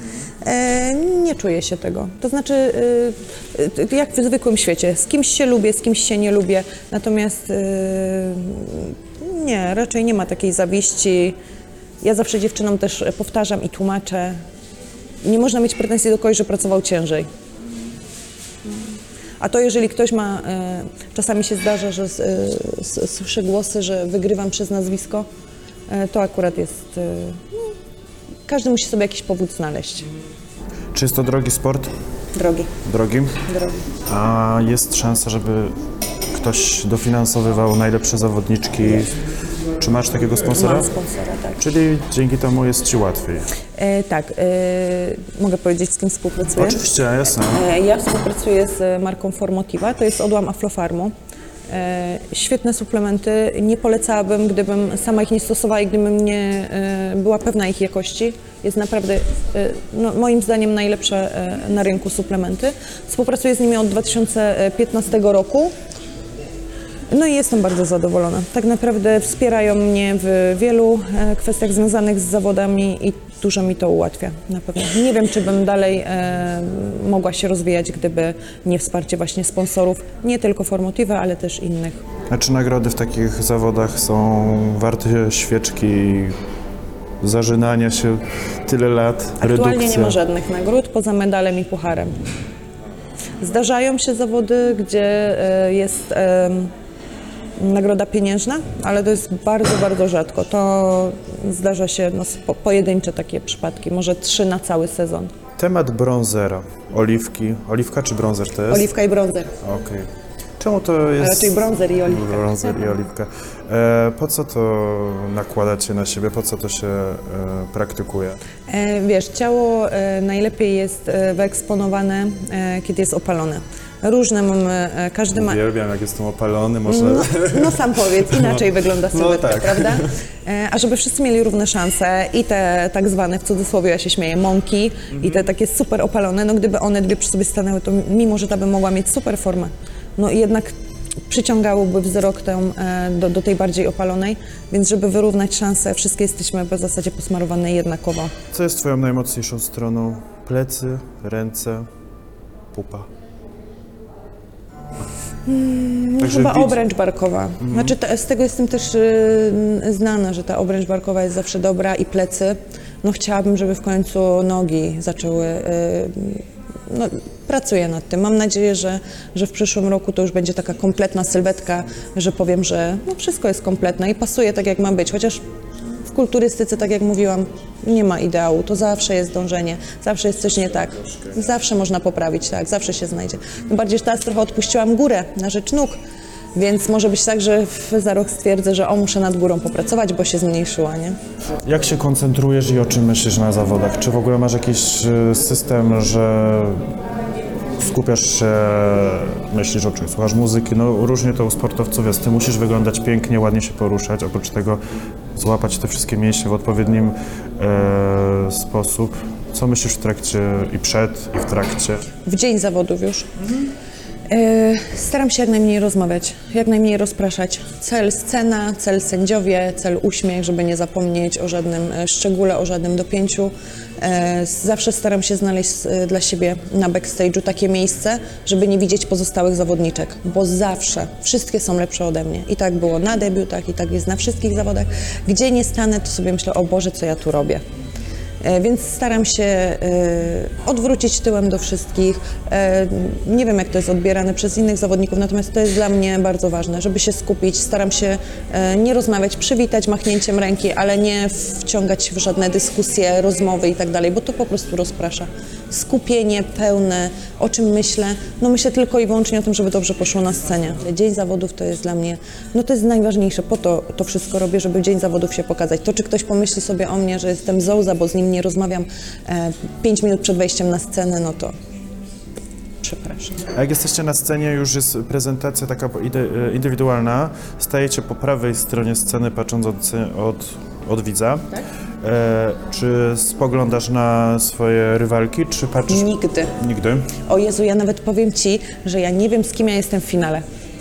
E, nie czuję się tego. To znaczy, y, y, jak w zwykłym świecie, z kimś się lubię, z kimś się nie lubię, natomiast y, nie, raczej nie ma takiej zawiści. Ja zawsze dziewczynom też powtarzam i tłumaczę, nie można mieć pretensji do kogoś, że pracował ciężej. A to jeżeli ktoś ma, e, czasami się zdarza, że e, słyszę głosy, że wygrywam przez nazwisko, e, to akurat jest, no, każdy musi sobie jakiś powód znaleźć. Czy jest to drogi sport? Drogi, Drogi? drogi. A jest szansa, żeby ktoś dofinansowywał najlepsze zawodniczki? Czy masz takiego sponsora? Mam sponsora, tak. Czyli dzięki temu jest Ci łatwiej. E, tak, e, mogę powiedzieć, z kim współpracuję? Oczywiście, jasne. E, Ja współpracuję z marką Formotiva, to jest odłam Aflofarmu. E, Świetne suplementy, nie polecałabym, gdybym sama ich nie stosowała i gdybym nie e, była pewna ich jakości. Jest naprawdę, e, no, moim zdaniem, najlepsze e, na rynku suplementy. Współpracuję z nimi od 2015 roku. No i jestem bardzo zadowolona. Tak naprawdę wspierają mnie w wielu e, kwestiach związanych z zawodami i dużo mi to ułatwia na pewno. Nie wiem, czy bym dalej e, mogła się rozwijać, gdyby nie wsparcie właśnie sponsorów, nie tylko Formotiva, ale też innych. A czy nagrody w takich zawodach są warte świeczki zażynania się tyle lat, Aktualnie redukcja? nie ma żadnych nagród poza medalem i pucharem. Zdarzają się zawody, gdzie e, jest em, nagroda pieniężna, ale to jest bardzo, bardzo rzadko. To zdarza się no, pojedyncze takie przypadki, może trzy na cały sezon. Temat brązera, oliwki. Oliwka czy brązer to jest? Oliwka i brązer, Okej. Czemu to jest... raczej brązer i oliwka. Brązer i oliwka. E, po co to nakładacie na siebie? Po co to się e, praktykuje? E, wiesz, ciało e, najlepiej jest e, wyeksponowane, e, kiedy jest opalone. Różne mamy, każdy ma... Uwielbiam, jak jestem opalony, można... No, no sam powiedz, inaczej wygląda no sylwetka, tak. prawda? A żeby wszyscy mieli równe szanse i te tak zwane, w cudzysłowie ja się śmieję, mąki i te takie super opalone, no gdyby one dwie przy sobie stanęły, to mimo, że ta by mogła mieć super formę, no jednak przyciągałoby wzrok tę, e, do, do tej bardziej opalonej, więc żeby wyrównać szanse, wszystkie jesteśmy w zasadzie posmarowane jednakowo. Co jest twoją najmocniejszą stroną? Plecy, ręce, pupa. No chyba obręcz barkowa. Znaczy ta, z tego jestem też y, znana, że ta obręcz barkowa jest zawsze dobra i plecy. No chciałabym, żeby w końcu nogi zaczęły. Y, no, pracuję nad tym. Mam nadzieję, że, że w przyszłym roku to już będzie taka kompletna sylwetka, że powiem, że no wszystko jest kompletne i pasuje tak, jak ma być. Chociaż w kulturystyce, tak jak mówiłam, nie ma ideału. To zawsze jest dążenie, zawsze jest coś nie tak. Zawsze można poprawić, tak, zawsze się znajdzie. Tym bardziej, że teraz trochę odpuściłam górę na rzecz nóg, więc może być tak, że za rok stwierdzę, że o, muszę nad górą popracować, bo się zmniejszyła, nie? Jak się koncentrujesz i o czym myślisz na zawodach? Czy w ogóle masz jakiś e, system, że skupiasz się, myślisz o czymś, słuchasz muzyki? No różnie to u sportowców jest. Ty musisz wyglądać pięknie, ładnie się poruszać, oprócz tego złapać te wszystkie mięśnie w odpowiednim e, sposób. Co myślisz w trakcie i przed, i w trakcie? w dzień zawodów już. E, Staram się jak najmniej rozmawiać, jak najmniej rozpraszać. Cel scena, cel sędziowie, cel uśmiech, żeby nie zapomnieć o żadnym e, szczególe, o żadnym dopięciu. E, Zawsze staram się znaleźć e, dla siebie na backstage'u takie miejsce, żeby nie widzieć pozostałych zawodniczek, bo zawsze wszystkie są lepsze ode mnie. I tak było na debiutach, i tak jest na wszystkich zawodach. Gdzie nie stanę, to sobie myślę, o Boże, co ja tu robię. E, Więc staram się e, odwrócić tyłem do wszystkich. E, Nie wiem, jak to jest odbierane przez innych zawodników, natomiast to jest dla mnie bardzo ważne, żeby się skupić. Staram się nie rozmawiać, przywitać machnięciem ręki, ale nie wciągać w żadne dyskusje, rozmowy i tak dalej, bo to po prostu rozprasza. Skupienie pełne, o czym myślę? No myślę tylko i wyłącznie o tym, żeby dobrze poszło na scenie. Dzień zawodów to jest dla mnie, no to jest najważniejsze, po to to wszystko robię, żeby dzień zawodów się pokazać. To, czy ktoś pomyśli sobie o mnie, że jestem zołza, bo z nim nie rozmawiam e, 5 minut przed wejściem na scenę, no to przepraszam. A jak jesteście na scenie, już jest prezentacja taka e, indywidualna, stajecie po prawej stronie sceny, patrząc od, od, od widza. Tak. E, czy spoglądasz na swoje rywalki, czy patrzysz... Nigdy. Nigdy. O Jezu, ja nawet powiem Ci, że ja nie wiem, z kim ja jestem w finale.